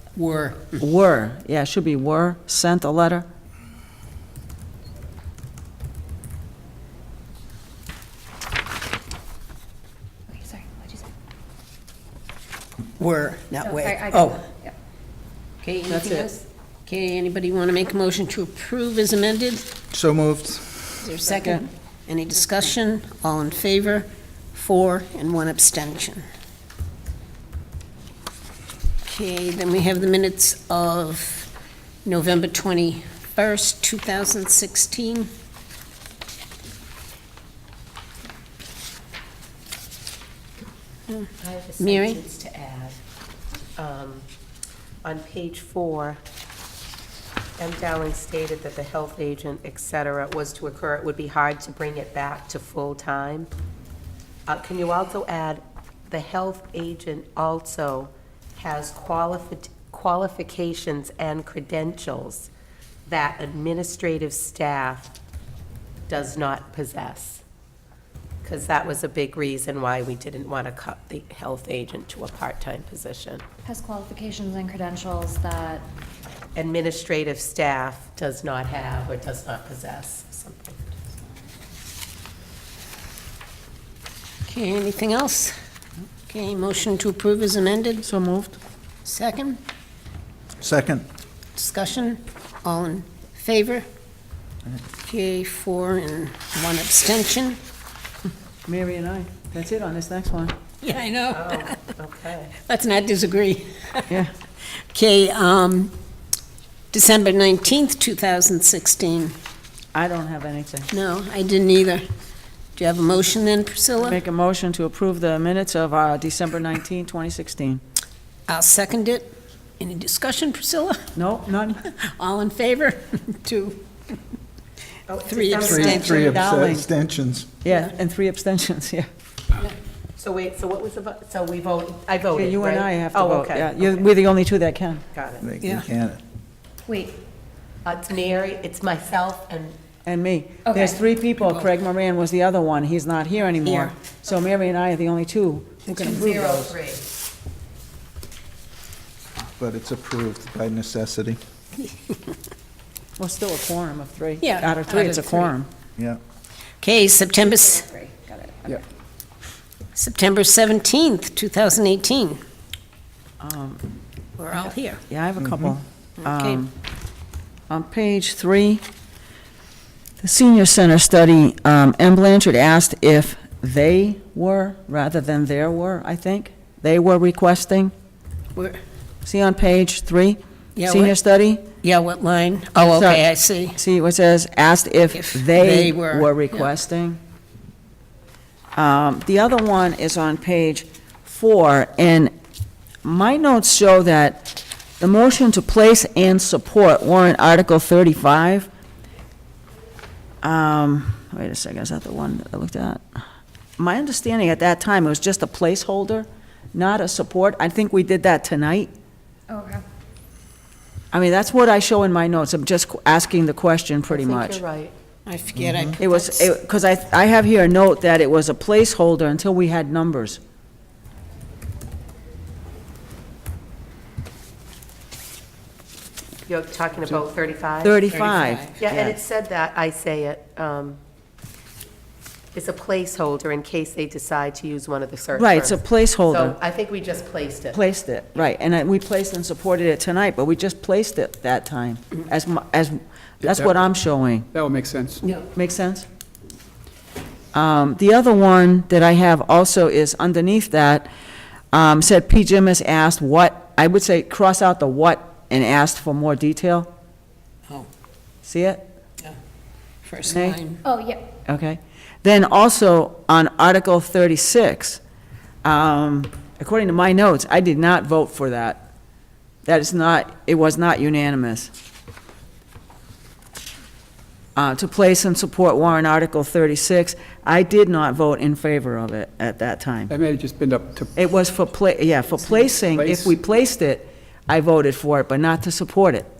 were. were, yeah, it should be were, sent a letter. Okay, sorry, what'd you say? Were, not No, way. I- I got Oh, that, yep. okay, That's anything it. else? Okay, anybody want to make a motion to approve as amended? Is So moved. there a second? Any discussion? All in favor? Four and one abstention. Okay, then we have the minutes of November 21st, 2016. I have a Mary? sentence to add. Um, On page four, M. Dowling stated that the health agent, et cetera, was to occur, it would be hard to bring it back to full-time. Uh, Can you also add, the health agent also has qualifi- qualifications and credentials that administrative staff does not possess? Because that was a big reason why we didn't want to cut the health agent to a part-time position. Has qualifications and credentials that, Administrative staff does not have or does not possess something. Okay, anything else? Okay, motion to approve is amended. So moved. Second, Second. discussion, all in favor? Okay, four and one abstention. Mary and I, that's it on this next one. Yeah, I know. Oh, Okay. Let's not disagree. Yeah. Okay, um, December 19th, 2016. I don't have anything. No, I didn't either. Do you have a motion then, Priscilla? Make a motion to approve the minutes of uh, December 19, 2016. I'll second it. Any discussion, Priscilla? No, none? All in favor? Two. Oh, Three December- Three, three Dowling. abstentions. Yeah, and three abstentions, yeah. So wait, so what was the, vote? so we voted, I voted, Yeah, right? You and I have to Oh, vote, okay, yeah. You're- okay, We're the only two that can. Got it. They they Yeah. can't. wait, Uh, It's Mary, it's myself, and And me. Okay. There's three people. Craig Moran was the other one. He's not here anymore. Here. So Mary and I are the only two who can approve zero those. three. But it's approved by necessity. Well, still a quorum of three. Yeah, Out of three, out it's a of three. quorum. Yeah. Okay, September, s- three, got it. September 17th, 2018. Um, We're all here. Yeah, I have a couple. Okay. Um, On page three, the senior center study, um, M. Blanchard asked if they were, rather than there were, I think, they were requesting. We're- See on page three? Yeah, Senior what- study? Yeah, what line? Oh, So- okay, I see. See, it says, asked if If they they were, were yeah. requesting. Um, The other one is on page four, and my notes show that the motion to place and support warrant Article 35. Um, Wait a second, is that the one that I looked at? My understanding at that time, it was just a placeholder, not a support. I think we did that tonight. Oh, okay. I mean, that's what I show in my notes. I'm just asking the question, pretty I much. think you're right. I forget I put It was, that s- because I, I have here a note that it was a placeholder until we had numbers. You're talking about 35? 35. Yeah, and it said that, I say it, um, it's a placeholder in case they decide to use one of the search Right, it's a terms. placeholder. So I think we just placed it. Placed it, right, and I- we placed and supported it tonight, but we just placed it that time, as, mu- as, that's what I'm showing. That would make sense. Make sense? Um, The other one that I have also is underneath that, um, said P. Jim has asked what, I would say cross out the what and asked for more detail. Oh. See it? first Nay. line. Oh, yeah, Okay. Then also, on Article 36, um, according to my notes, I did not vote for that. That is not, it was not unanimous. Uh, To place and support warrant Article 36, I did not vote in favor of it at that time. That may have just been up to, It was for, pla- yeah, for placing, if we placed it, I voted for it, but not to support it.